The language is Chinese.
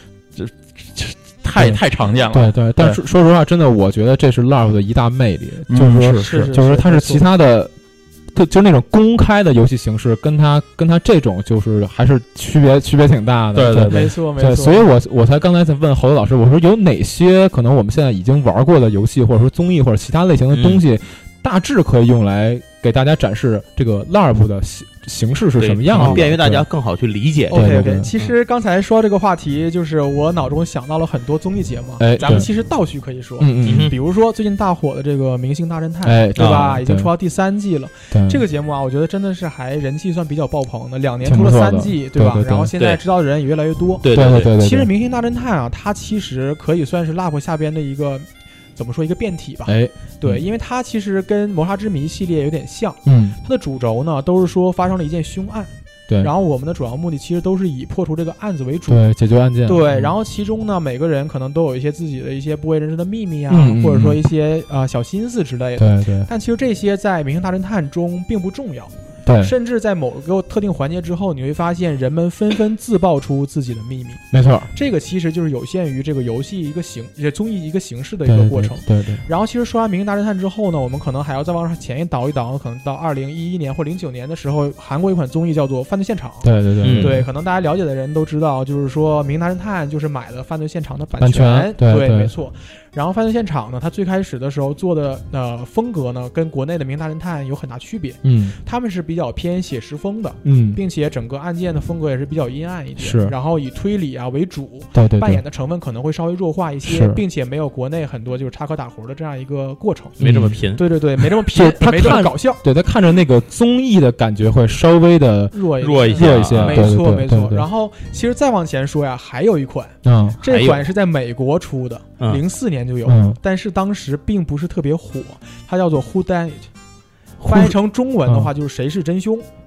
这这太对太常见了，对对，但啊对是说实话，真的我觉得这是 LARP 的一大魅力，嗯就是说是是就是说它是没其错他的，就就那种公开的游戏形式，跟它跟它这种就是还是区别区别挺大的。对对没错没对，错。所以我我才刚才在问侯老师，我说有哪些可能我们现在已经玩过的游戏，或者说综艺或者其他类型的东西，大致可以用来给大家展示这个 LARP 的形形式是对什么样然的，后便于大家对。更好去理解。对 OK 对对嗯 OK，其实刚才说这个话题，就是我脑中想到了很多综艺节目，啊哎咱们对其实倒叙可以说，嗯嗯嗯比如说最近大火的这个《明星大侦探》，哎对吧？啊已经对出到第三季了。嗯，对这个节目啊，我觉得真的是还人气算比较爆棚的，两年挺出不了错三的季，对吧对？对然后现在对知道的人也越来越多。对对对对，对对，其实《对明星大侦探》啊，它其实可以算是 LARP 下边的一个怎么说一个变体吧？哎，对，嗯因为它其实跟《谋杀之谜》系列有点像，嗯，它的主轴呢都是说发生了一件凶案，对，然后我们的主要目的其实都是以破除这个案子为主。对解决案件，对，嗯然后其中呢，每个人可能都有一些自己的一些不为人知的秘密啊，嗯嗯或者说嗯一些啊、呃小心思之类的。对对但其实这些在《明星大侦探》中并不重要，对，甚至在某个特定环节之后，你会发现人们纷纷自曝出自己的秘密。没错，这个其实就是有限于这个游戏一个形，也综艺一个形式的对一个对过程。对对，然后其实说完《明星大侦探》之后呢，我们可能还要再往前一倒一倒，可能到二零一一年或零九年的时候，韩国有一款综艺叫做《犯罪现场》。对对对嗯对，可能大家了解的人都知道，就是说《名大侦探》就是买了《犯罪现场》的版版权对对没错。然后《犯罪现场》呢，它最开始的时候做的呃风格呢，跟国内的《名大侦探》有很大区别，嗯他们是比较偏写实风的，嗯，并且整个案件的风格也是比较阴暗一点，是然后以推理啊为主。对对扮演对，的成分可能会稍微弱化一些是，并且没有国内很多就是插科打诨的这样一个过程。没这么贫。对对对，没这么拼就，他没这么看搞笑，对他看着那个综艺的感觉会稍微的，弱一弱一一些弱一些啊没对对错对没对错。对然后其实再往前说呀，还有一款。嗯还这有款是在美国出的，嗯零四年就有，嗯，但是当时并不是特别火。它叫做《Who Done It》，翻译成中文的话就是“谁是真凶啊